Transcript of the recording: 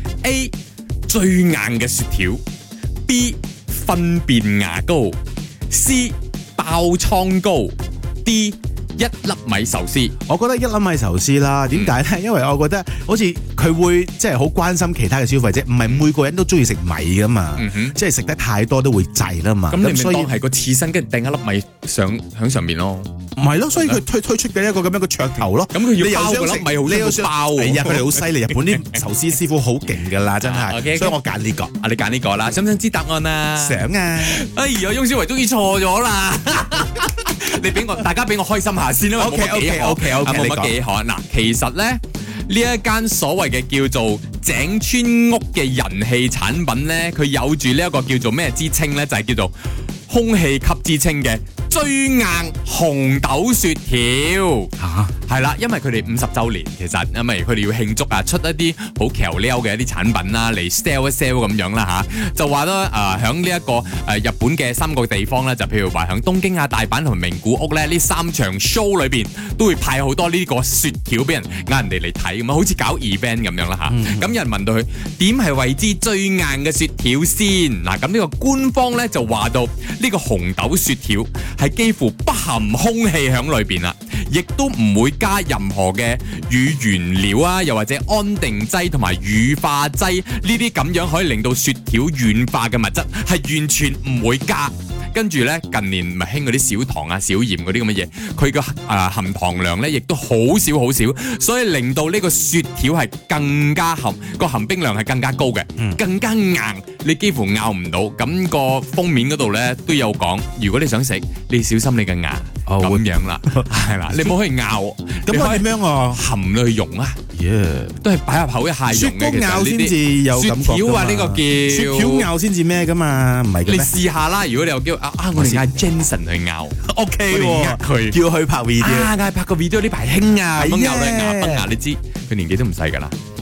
？A 最硬嘅雪條，B 糞便牙膏，C 爆瘡膏，D 一粒米壽司。我覺得一粒米壽司啦，嗯點解 咧？因為我覺得好似佢會即係好關心其他嘅消費者，唔係每個人都中意食米噶嘛，嗯哼即係食得太多都會滯啦嘛。咁你咪所以當係個刺身，跟住掟一粒米上喺上面咯。唔係咯，所以佢推推出嘅一個咁樣嘅噱頭咯。啊咁佢要你又包想嗰食粒米好你又辛想苦包喎係啊，佢哋好犀利，日本啲壽司師傅好勁噶啦，真 啊係。 ，OK，所以我揀呢個。啊，你揀呢個啦，想唔想知答案啊？想啊，哎呀，翁小維終於錯咗 啦！你俾我，大家俾我開心下先啦。 OK，冇乜幾可 OK，OK，OK，啊冇你乜講幾可嗱，其實咧呢一間所謂嘅叫做井村屋嘅人氣產品咧，佢有住呢一個叫做咩之稱咧，就係、叫做空氣級之稱嘅最硬紅豆雪條。嚇係啦，因為佢哋五十週年，其實因為佢哋要慶祝啊，出一啲好橋撩嘅一啲產品啦，嚟 sell 一 sell 咁樣啦吓、就話咧誒，響呢一個誒、呃日本嘅三個地方咧，就譬如話響東京啊、大阪同埋名古屋咧，呢三場 show 裏邊都會派好多呢個雪條俾人嗌人哋嚟睇咁啊，好似搞 event 咁樣啦吓，咁、有人問到佢點係為之最硬嘅雪條先嗱？咁呢個官方咧就話到呢個紅豆雪條係幾乎不含空氣響裏邊啦。亦都唔會加任何嘅乳原料啊，又或者安定劑同埋乳化劑呢啲咁樣可以令到雪條軟化嘅物質，係完全唔會加。跟住呢，近年咪興嗰啲少糖啊、少鹽嗰啲咁嘅嘢，佢嘅誒含糖量呢亦都好少好少，所以令到呢個雪條係更加含個含冰量係更加高嘅，更加硬，你幾乎咬唔到。咁、個封面嗰度呢都有講，如果你想食，你小心你嘅牙哦咁會樣 啦，係啦，你唔好去咬，咁你我可以點樣啊？含落去溶啊，耶都係擺入口一下雪溶糕嘅。其實咬呢先啲至有感覺雪條㗎啊，嘛呢個叫雪條。咬先至咩噶嘛，唔係嘅你咩試下啦，如果你有機會啊啊，我哋嗌 Jensen 去咬， ？O K 我哋呃佢叫佢拍 video。啊，嗌拍個 video 呢排興啊，咁樣係咬落去牙啊崩牙，你知佢年紀都唔細㗎啦。